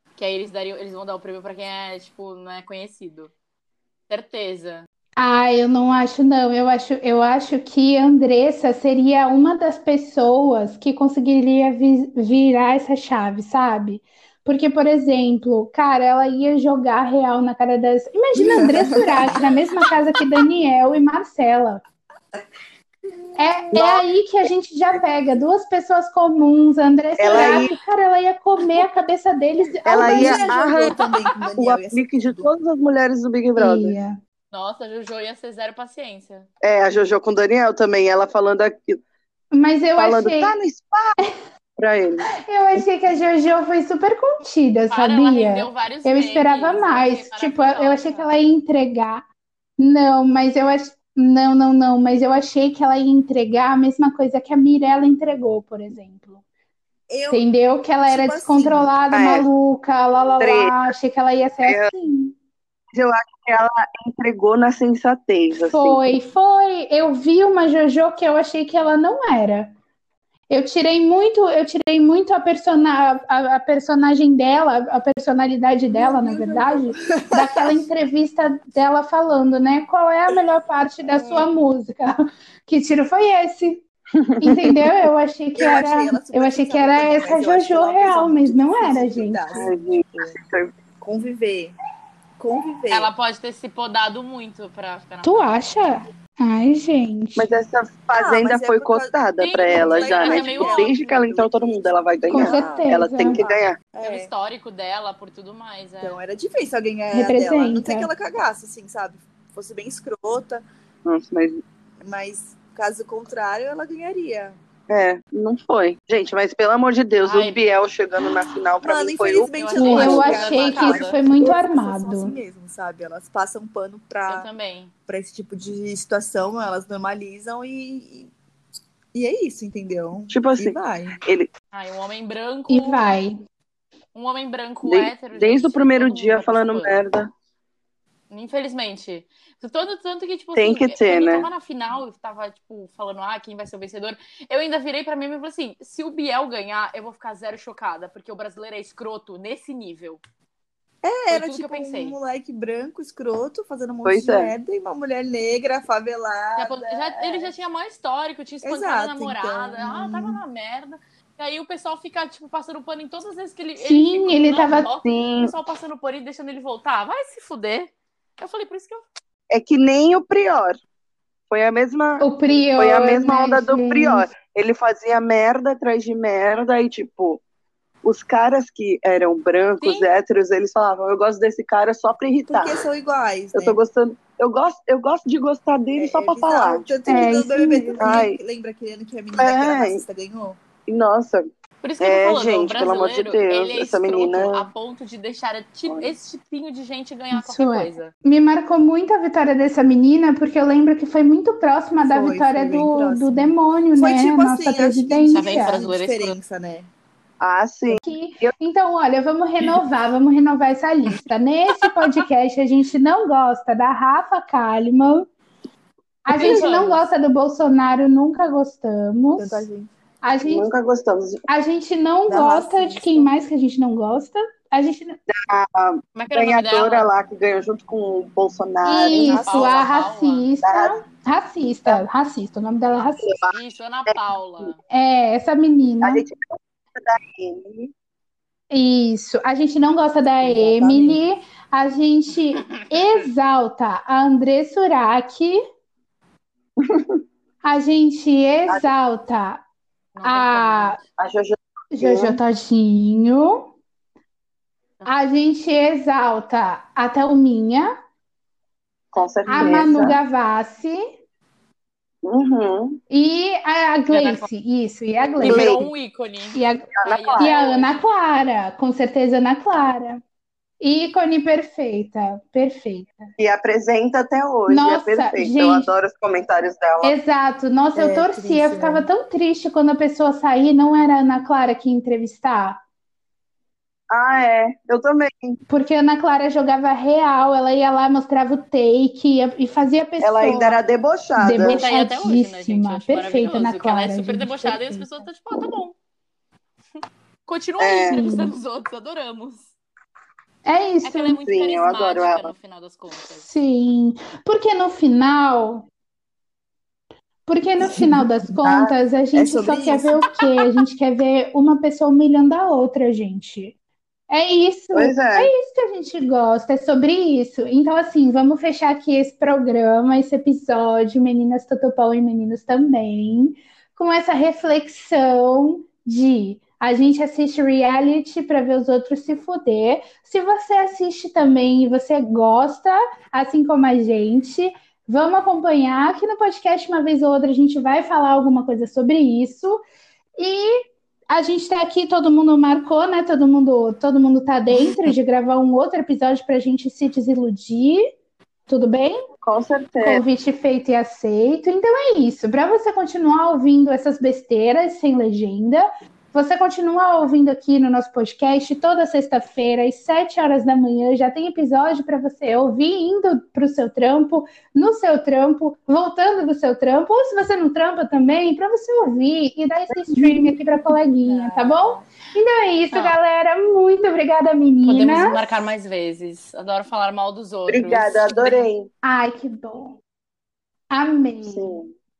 Que aí eles, dariam, eles vão dar o prêmio pra quem é, tipo, não é conhecido. Certeza. Ah, eu não acho, não. Eu acho, eu acho que Andressa seria uma das pessoas que conseguiria vi- virar essa chave, sabe? Porque, por exemplo, cara, ela ia jogar real na cara das. Imagina Andressa Urach na mesma casa que Daniel e Marcela. É, é aí que a gente já pega duas pessoas comuns, Andressa Ela Urach, cara, ela ia comer a cabeça deles Ela Mas ia já jogou arrancar também com o o Daniel, ia ser aplique de tudo. todas as mulheres do Big Brother. Ia. Nossa, a Jojo ia ser zero paciência. É, a Jojo com o Daniel também, ela falando aqui, Mas eu falando, achei, tá no spa pra ele. eu achei que a Jojo foi super contida, Cara, ela sabia? rendeu vários Eu memes, assim, esperava achei mais. Tipo, eu achei que é maravilhosa. ela ia entregar. Não, mas eu ach... Não, não, não. Mas eu achei que ela ia entregar a mesma coisa que a Mirella entregou, por exemplo. Eu, Entendeu? Que ela era Tipo assim. descontrolada, Ah, é. maluca, lá, lá, Treta. lá. Achei que ela ia ser É. assim. Entregou na sensatez, assim. Foi, foi. Eu vi uma Jojo que eu achei que ela não era. Eu tirei muito, eu tirei muito a, persona, a, a personagem dela, a personalidade dela, na verdade, daquela entrevista dela falando, né? Qual é a melhor parte da É. sua música? Que tiro foi esse? Entendeu? Eu achei que Eu era, achei ela super eu achei que era sensacional, essa mas eu acho Jojo ela uma pessoa real, mas muito não difícil era, de gente. lidar, assim, Ai, gente, foi- Conviver. Conviver. Ela pode ter se podado muito pra ficar na Tu acha? Ai, gente. Mas essa Ah, fazenda mas é foi por causa- costada Sim, pra mas ela é- já, mas né? é meio Tipo, desde que ela óbvio. entrou, todo mundo ela vai Com ganhar. certeza. Ela tem que ganhar. pelo É. histórico dela, por tudo mais. É. Então era difícil alguém ganhar Representa. dela. Não tem que ela cagasse, assim, sabe? Fosse bem escrota, Nossa, mas mas caso contrário, ela ganharia. é, não foi. Gente, mas pelo amor de Deus, Ai. o Biel chegando na final pra Mano, mim foi o. infelizmente eu achei- eu não acho que achei ela que ganhava. isso foi muito As pessoas armado. São assim mesmo, sabe? Elas passam pano tá. Eu pra, também. pra esse tipo de situação, elas normalizam e. E é isso, entendeu? Tipo E assim, vai. ele Ai, um homem branco. E vai. Um homem branco de- hétero. desde gente, o primeiro todo mundo dia tá falando participando. merda. Infelizmente. Todo, tanto que, tipo, Tem assim, que ter, quando né? eu tava na final, eu tava, tipo, falando, ah, quem vai ser o vencedor, eu ainda virei pra mim e falei assim: se o Biel ganhar, eu vou ficar zero chocada, porque o brasileiro é escroto nesse nível. É, era tudo que eu tipo pensei. um moleque branco, escroto, fazendo um monte Pois de é. merda, e uma mulher negra, Já- favelada. tá já- ele já tinha maior histórico, tinha espancado a Exato, namorada, então. ah, tava na merda. E aí o pessoal fica, tipo, passando pano em todas as vezes que ele. Sim, ficou ele na tava- assim. volta, O Sim. pessoal passando pano e deixando ele voltar. Vai se fuder. Eu falei, por isso que eu. É que nem o Prior. Foi a mesma. O Prior. Foi a mesma né, onda do gente? Prior. Ele fazia merda atrás de merda e, tipo, os caras que eram brancos, Sim. héteros, eles falavam, eu gosto desse cara só pra irritar. Porque são iguais. Eu né? tô gostando. Eu gosto, eu gosto de gostar dele É, só é pra bizarro. falar. Tanto que É, no isso BBB mesmo. também, Ai. lembra aquele ano que a menina que É. era racista ganhou? E, nossa, Por isso que eu É, tô falando, o gente, pelo amor de brasileiro, ele Deus, é essa escroto menina- a ponto de deixar ti- Olha. esse tipinho de gente ganhar Isso qualquer é. coisa. Me marcou muito a vitória dessa menina, porque eu lembro que foi muito próxima da Foi, vitória foi bem do, próxima. do demônio, Foi né? tipo Nossa assim, acho que presidência. Tá vendo, tinha brasileiro é diferença, né? ah, sim. Que- Eu- Então, olha, vamos renovar, vamos renovar essa lista. Nesse podcast, a gente não gosta da Rafa Kalimann, a gente não Vamos. gosta do Bolsonaro, nunca gostamos. Tanta gente. A gente, Nunca gostamos. a gente não Da gosta raça, de quem mais que a gente não gosta. A gente Como é que era o nome Ganhadora dela? lá que ganhou junto com o Bolsonaro. Isso, a Paula, Paula. racista. Racista, racista, o nome dela é racista. Isso, Ana Paula. É, essa A menina. gente não gosta da Emily. Isso. A gente não gosta da Exatamente. Emily. A gente exalta a André Suraki. A gente exalta Não tem a A Jojo Jojo Todinho. A gente exalta a Thelminha, com a certeza. Manu Gavassi Uhum. e a Gleice. Isso, e a como. Gleice. Liberou um ícone. E a, Ana Aí, Clara. e a Ana Clara, com certeza Ana Clara. Ícone perfeita, perfeita. E apresenta até hoje. Nossa, é perfeita. Eu gente. É adoro os comentários dela. Exato. Nossa, eu É, torcia, triste, eu né? ficava tão triste quando a pessoa saía, e não era a Ana Clara que ia entrevistar, Ah, é. Eu também. porque a Ana Clara jogava real, ela ia lá, mostrava o take ia- e fazia a pessoa. Ela ainda era debochada. E tá aí até hoje, né, gente? Eu Debochadíssima. acho Perfeita, maravilhoso. Ana que ela é Clara, super gente, debochada e as perfeita. pessoas estão tipo, ah, tá bom. Continua aí É. entrevistando os outros, adoramos. É É isso. que ela é muito Sim, eu carismática adoro ela. no final das contas. Sim, porque no final, porque no final das contas, a gente só Ah, é sobre quer isso. ver o quê? A gente quer ver uma pessoa humilhando a outra, gente. É isso. Pois é. isso que a gente gosta, é sobre isso. Então, assim, vamos fechar aqui esse programa, esse episódio, Meninas Totopão e Meninos também, com essa reflexão de a gente assiste reality para ver os outros se fuder. Se você assiste também e você gosta, assim como a gente, vamos acompanhar aqui no podcast uma vez ou outra a gente vai falar alguma coisa sobre isso. E a gente tá aqui, todo mundo marcou, né? Todo mundo, todo mundo tá dentro de gravar um outro episódio pra gente se desiludir. Tudo bem? Com certeza. Convite feito e é aceito. Então é isso. Pra você continuar ouvindo essas besteiras sem legenda, Você continua ouvindo aqui no nosso podcast toda sexta-feira, às 7 horas da manhã. Já tem episódio para você ouvir indo para o seu trampo, no seu trampo, voltando do seu trampo, ou se você não trampa também, para você ouvir e dar esse stream aqui para coleguinha, tá bom? Então é isso, Tá. galera. Muito obrigada, Podemos menina. marcar mais vezes. Adoro falar mal dos outros. Obrigada, adorei. Ai, que bom. Amei. Sim.